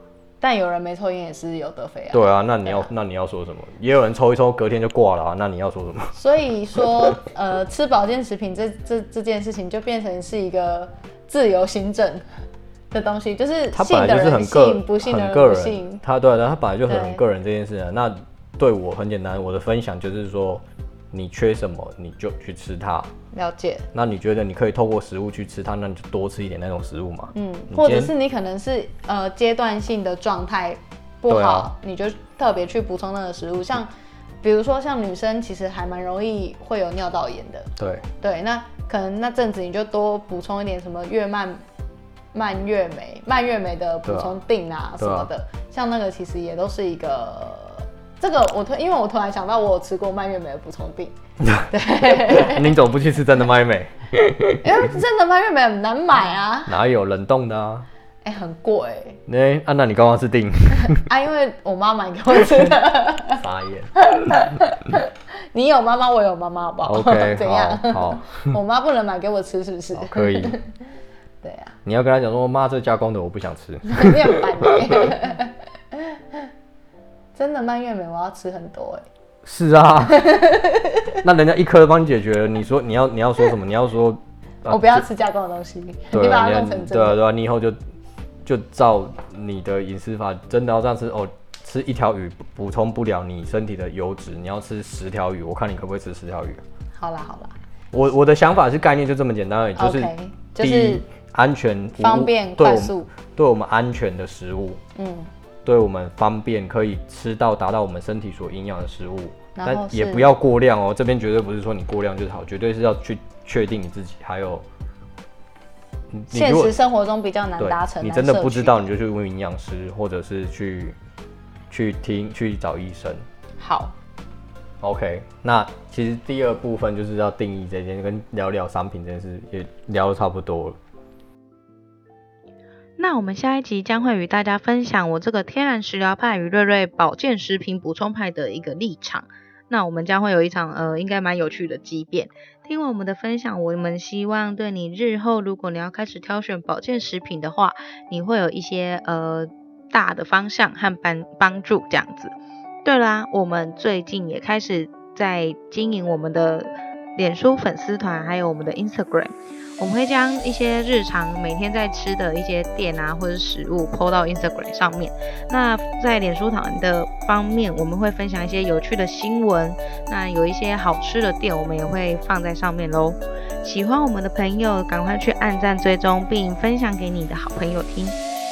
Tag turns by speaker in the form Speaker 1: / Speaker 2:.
Speaker 1: 但有人没抽烟也是有得肺癌。
Speaker 2: 对啊，那你要、那你要说什么？也有人抽一抽，隔天就挂了、啊，那你要说什么？
Speaker 1: 所以说，呃，吃保健食品这这这件事情就变成是一个自由行政的东西，就是
Speaker 2: 他
Speaker 1: 信
Speaker 2: 本
Speaker 1: 的
Speaker 2: 来就是
Speaker 1: 人
Speaker 2: 很个
Speaker 1: 信，不信的
Speaker 2: 很个
Speaker 1: 人不
Speaker 2: 人
Speaker 1: 信，。
Speaker 2: 他对、啊，他本来就很
Speaker 1: 对
Speaker 2: 个人这件事啊。那对我很简单，我的分享就是说，你缺什么你就去吃它。
Speaker 1: 了解，
Speaker 2: 那你觉得你可以透过食物去吃它，那你就多吃一点那种食物嘛。
Speaker 1: 嗯，
Speaker 2: 你
Speaker 1: 或者
Speaker 2: 今天
Speaker 1: 是你可能是呃阶段性的状态不
Speaker 2: 对啊嗯
Speaker 1: 好，你就特别去补充那个食物，像比如说像女生其实还蛮容易会有尿道炎的，
Speaker 2: 对
Speaker 1: 对，那可能那阵子你就多补充一点什么月蔓、蔓越莓、蔓越莓的补充锭啊什
Speaker 2: 对啊
Speaker 1: 么的，像那个其实也都是一个。这个我突因为我突然想到，我有吃过蔓越莓的补充锭，
Speaker 2: 你怎么不去吃真的麦美？
Speaker 1: 因为哎真的蔓越莓很难买啊，
Speaker 2: 哪有冷冻的啊？
Speaker 1: 哎、很贵、
Speaker 2: 那、啊，那你刚刚是 定
Speaker 1: 啊，因为我妈买给我吃的。
Speaker 2: 傻眼。
Speaker 1: 你有妈妈，我有妈妈，好不好
Speaker 2: OK，
Speaker 1: 怎样？
Speaker 2: 好好
Speaker 1: 我妈不能买给我吃，是不是？
Speaker 2: 好，可 以。
Speaker 1: 对啊，
Speaker 2: 你要跟他讲说，妈，这加工的我不想吃。
Speaker 1: 你很烦耶真的蔓越莓我要吃很多哎、
Speaker 2: 是啊， 那人家一颗帮你解决了，你说你要你要说什么？你要说，啊
Speaker 1: 我不要吃加工的东西，
Speaker 2: 对
Speaker 1: 你把
Speaker 2: 啊，
Speaker 1: 它
Speaker 2: 你要
Speaker 1: 弄成真
Speaker 2: 对啊
Speaker 1: 的。
Speaker 2: 对啊，你以后就就照你的饮食法，真的要这样吃哦。吃一条鱼补充不了你身体的油脂，你要吃十条鱼，我看你可不可以吃十条鱼。
Speaker 1: 好啦好啦
Speaker 2: 我我的想法是概念就这么简单而已，就是
Speaker 1: ，OK，就
Speaker 2: 第一
Speaker 1: 是
Speaker 2: 安全无
Speaker 1: 方便
Speaker 2: 对我
Speaker 1: 快
Speaker 2: 们
Speaker 1: 速，
Speaker 2: 对我们安全的食物，
Speaker 1: 嗯，
Speaker 2: 对我们方便，可以吃到达到我们身体所营养的食物，
Speaker 1: 然后
Speaker 2: 但也
Speaker 1: 是
Speaker 2: 不要过量哦。这边绝对不是说你过量就是好，绝对是要去确定你自己，还有你你
Speaker 1: 现
Speaker 2: 如果
Speaker 1: 实生活中比较难
Speaker 2: 对
Speaker 1: 达成，
Speaker 2: 你
Speaker 1: 难
Speaker 2: 真的
Speaker 1: 摄
Speaker 2: 不知
Speaker 1: 取
Speaker 2: 道，你就去问营养师，或者是去去听去找医生。
Speaker 1: 好，
Speaker 2: OK，那其实第二部分就是要定义这件，跟聊聊商品这件事也聊的差不多了。
Speaker 3: 那我们下一集将会与大家分享我这个天然食疗派与瑞瑞保健食品补充派的一个立场。那我们将会有一场呃，应该蛮有趣的激辩。听完我们的分享，我们希望对你日后如果你要开始挑选保健食品的话，你会有一些呃大的方向和帮帮助这样子。对啦，我们最近也开始在经营我们的脸书粉丝团，还有我们的 Instagram。我们会将一些日常每天在吃的一些店啊或者食物 PO 到 Instagram 上面。那在脸书团的方面，我们会分享一些有趣的新闻，那有一些好吃的店，我们也会放在上面喽。喜欢我们的朋友，赶快去按赞、追踪，并分享给你的好朋友听。